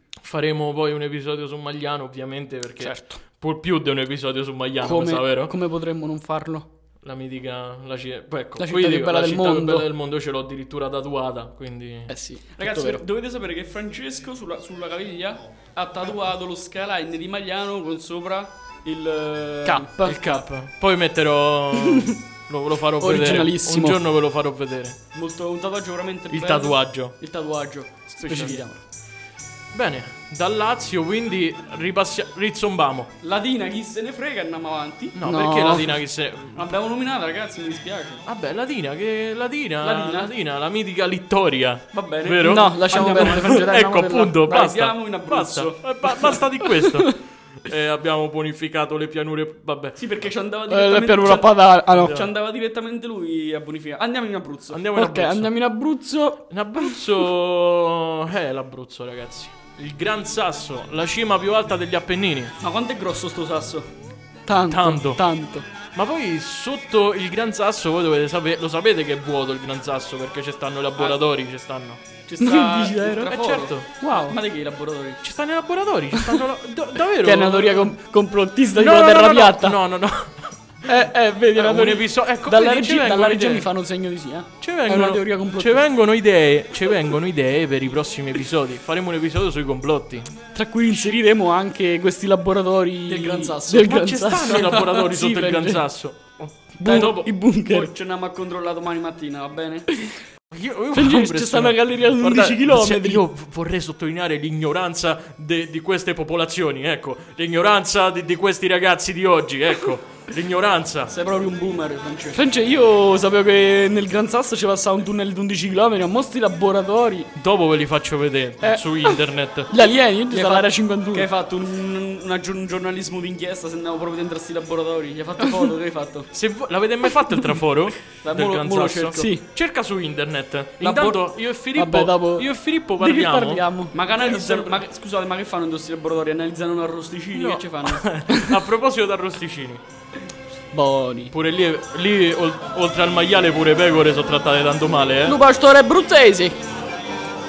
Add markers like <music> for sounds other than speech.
Faremo poi un episodio su Magliano, ovviamente, perché... Certo. Pur più di un episodio su Magliano, mi sa, come, vero? come potremmo non farlo? La mitica... La, ci- poi ecco, La città qui più dico, bella la del città più mondo. bella del mondo ce l'ho addirittura tatuata, quindi... Eh sì, tutto Ragazzi, vero. dovete sapere che Francesco sulla, sulla caviglia ha tatuato lo skyline di Magliano con sopra il... eh, K. Il cap. Poi <laughs> metterò... lo, lo farò vedere. Un Originalissimo. giorno ve lo farò vedere. Molto, un tatuaggio veramente Il bello. tatuaggio. Il tatuaggio. Specifichiamo. Bene, dal Lazio quindi ripassiamo... Rizzombamo. Latina, chi se ne frega, andiamo avanti. No, No. perché Latina che se... L'abbiamo nominata, ragazzi, mi dispiace. Vabbè, Latina, che... Latina, Latina? Latina, la mitica Littoria. Va bene. Vero? No, lasciamo Andiamo <laughs> perdere Francesco, dai, ecco andiamo per la- appunto, Dai, basta. andiamo in Abruzzo. basta. Eh, ba- basta di <laughs> questo. Eh, abbiamo bonificato le pianure. Vabbè, Sì, perché ci andava Eh, direttamente... per una ci- padana. Ah, no. Ci andava direttamente lui a bonificare. Andiamo in Abruzzo. andiamo in Ok, Abruzzo. andiamo in Abruzzo. In Abruzzo, eh, l'Abruzzo, ragazzi. Il Gran Sasso, la cima più alta degli Appennini. Ma quanto è grosso sto sasso? Tanto, Tanto. tanto. Ma poi sotto il Gran Sasso, voi dovete sapere, lo sapete che è vuoto il Gran Sasso perché ci stanno i laboratori, ci stanno. Ci Non <laughs> sta dici, il dai, Eh traforo. certo, Wow. Ma di che i laboratori? ci stanno i laboratori, ci stanno la- da- davvero. Che è una teoria com- complottista di No, quella no, no, terra no, piatta. No, no, no. Eh, eh, vedi, è una un teoria- episodio- ecco, dalla, vedi, ci regi- vengono dalla le regia idee. mi fanno un segno di sì, eh. Ci È vengono, una teoria ci complottista. vengono idee, ci vengono idee per i prossimi episodi. Faremo un episodio sui complotti. Tra cui inseriremo anche questi laboratori Del Gran Sasso. del Ma Gran ci Sasso. stanno i <laughs> laboratori Sì, sotto il perché- Gran Sasso. Bun- Dai, dopo. I bunker. Poi ce andiamo a controllare domani mattina, va <laughs> Io- bene? io C'è- ho c'è impressione. sta una galleria di 11 se- chilometri. Io v- vorrei sottolineare l'ignoranza de- di queste popolazioni, ecco. L'ignoranza di, di questi ragazzi di oggi, ecco. L'ignoranza. Sei proprio un boomer, Francesco. Francia, io sapevo che nel Gran Sasso ci passava un tunnel di 11 km, ma mostri laboratori. Dopo ve li faccio vedere Eh. su internet. Gli alieni, io ci Che sta fa- l'area Che hai 51. fatto un, una giu- un giornalismo d'inchiesta se andiamo proprio dentro a sti laboratori? Gli hai <laughs> fatto foto, che hai fatto? Se vo- l'avete mai fatto il <laughs> traforo? Dai, del mo lo- Gran mo lo Sasso? cerco. Sì. Cerca su internet. La Intanto bo- io e Filippo, Vabbè, dopo- io e Filippo Di che parliamo. parliamo? Ma che analizzano. Ma, che- scusate, ma che fanno in questi laboratori? Analizzano un arrosticino? No. Che ci fanno? <laughs> <laughs> A proposito di arrosticini, Buoni. pure lì, lì ol- oltre al maiale pure pecore sono trattate tanto male, eh. Lo pastore abruzzese.